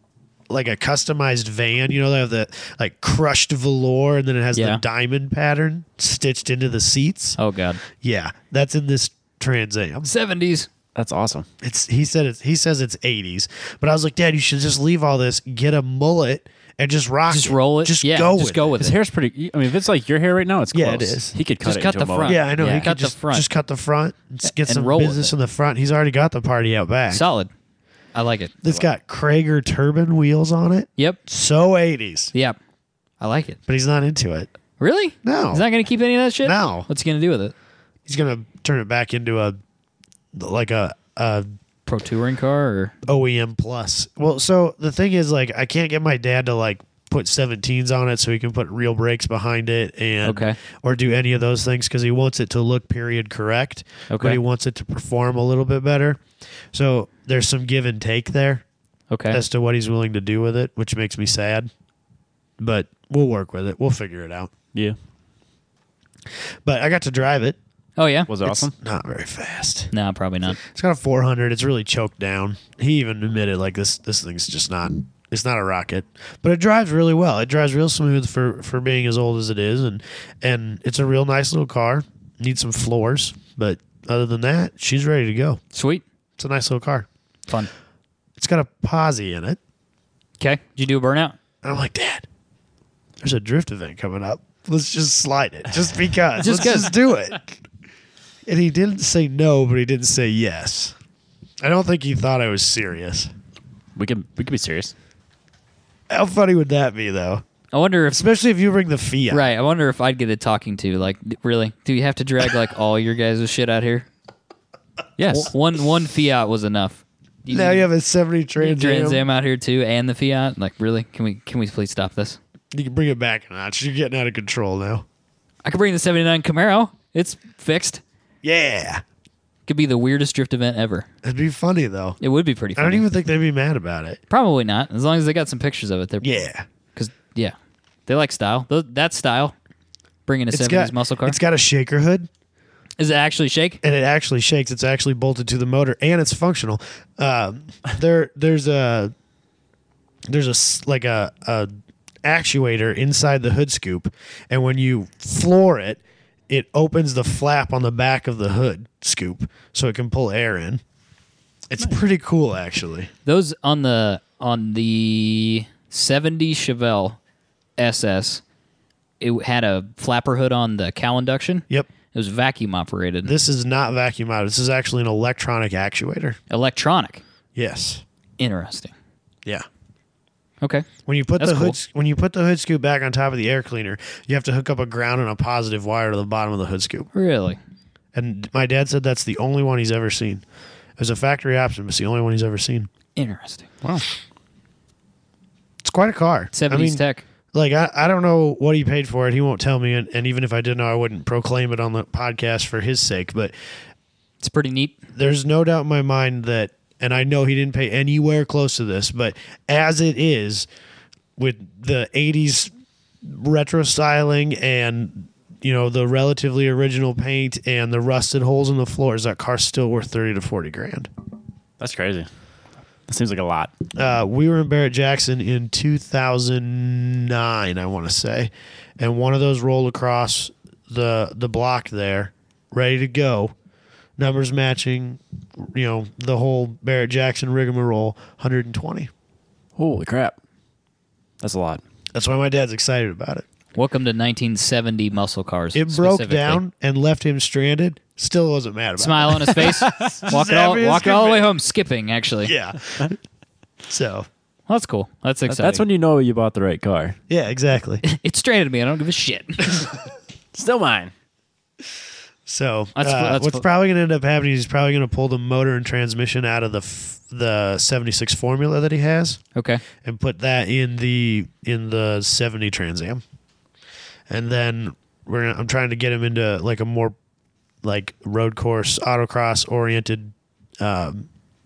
like a customized van, you know, they have the like crushed velour and then it has Yeah. the diamond pattern stitched into the seats. oh God. Yeah, that's in this Trans Am. Seventies. That's awesome. It's he said it's he says it's eighties, but I was like, Dad, you should just leave all this, get a mullet, and just rock. Just roll it. Just yeah. go. Just with go it. with His it. hair's pretty. I mean, if it's like your hair right now, it's close. Yeah, it is. He could cut Just it cut into the a mullet. front. Yeah, I know. Yeah. He could Cut the just, front. Just cut the front. Just get And some roll with business it. in the front. He's already got the party out back. Solid. I like it. It's got Krager turbine wheels on it. Yep. So eighties, Yep. I like it. but he's not into it. Really? No. He's not going to keep any of that shit? No. What's he going to do with it? He's gonna turn it back into a like a a Pro touring car or OEM E plus. Well, so the thing is, like, I can't get my dad to like put 17s on it so he can put real brakes behind it and Okay. or do any of those things because he wants it to look period correct. Okay. But he wants it to perform a little bit better. So there's some give and take there Okay. as to what he's willing to do with it, which makes me sad. But we'll work with it. We'll figure it out. Yeah. But I got to drive it. oh yeah. Was it It's awesome? not very fast. No, probably not. It's got a 400. It's really choked down. He even admitted like this this thing's just not it's not a rocket, but it drives really well. It drives real smooth for for being as old as it is and and it's a real nice little car. Needs some floors, but other than that, she's ready to go. Sweet. It's a nice little car. Fun. It's got a posi in it. Okay. Did you do a burnout? And I'm like, Dad, there's a drift event coming up. Let's just slide it, just because. Just Let's just do it. And he didn't say no, but he didn't say yes. I don't think he thought I was serious. We could we could be serious. How funny would that be, though? I wonder if Especially if you bring the Fiat. right. I wonder if I'd get a talking to. Like, d- really? Do you have to drag like all your guys' shit out here? Yes. W- One one Fiat was enough. You- Now you have a 70 Trans, Trans Am. Am out here too, and the Fiat. Like, really? Can we can we please stop this? You can bring it back a notch. You're getting out of control now. I could bring the '79 Camaro. It's fixed. Yeah. Could be the weirdest drift event ever. It'd be funny, though. It would be pretty. I Funny. don't even think they'd be mad about it. Probably not. As long as they got some pictures of it. They're, Yeah. Because yeah, they like style. Th- That's style. Bringing a It's '70s got, muscle car. it's got a shaker hood. Is it actually shake? and it actually shakes. It's actually bolted to the motor, and it's functional. Um, there, there's a there's a s- like a, a actuator inside the hood scoop, and when you floor it, it opens the flap on the back of the hood scoop, so it can pull air in. It's pretty cool, actually. Those on the on the '70 Chevelle SS. It had a flapper hood on the cow induction. Yep. It was vacuum operated. This is not vacuum out. This is actually an electronic actuator. Electronic. Yes. Interesting. Yeah. Okay. When you put That's the hood cool. hood when you put the hood scoop back on top of the air cleaner, you have to hook up a ground and a positive wire to the bottom of the hood scoop. Really? And my dad said that's the only one he's ever seen. It was a factory option, but it's the only one he's ever seen. Interesting. wow. It's quite a car. 70s I mean, tech. Like I, I don't know what he paid for it. He won't tell me, and, and even if I did know, I wouldn't proclaim it on the podcast for his sake. But It's pretty neat. there's no doubt in my mind that, and I know he didn't pay anywhere close to this, but as it is with the 80s retro styling and, you know, the relatively original paint and the rusted holes in the floors, that car's still worth 30 to 40 grand. That's crazy. That seems like a lot. Uh, we were in Barrett Jackson in 2009, I want to say, and one of those rolled across the the block there, ready to go, numbers matching, you know, the whole Barrett Jackson rigmarole, 120. Holy crap. That's a lot. That's why my dad's excited about it. Welcome to 1970 muscle cars. It broke specifically. down and left him stranded. Still wasn't mad about Smile on his face. walking all, happy as walking can all the be. way home, skipping, actually. it. Yeah. so Well, that's cool. That's exciting. That's when you know you bought the right car. yeah, exactly. it stranded me. I don't give a shit. Still mine. So That's uh, fu- that's what's fu- probably going to end up happening is he's probably going to pull the motor and transmission out of the f- the 76 formula that he has okay. and put that in the in the 70 Trans Am, and then we're gonna, I'm trying to get him into like a more like road course autocross oriented um,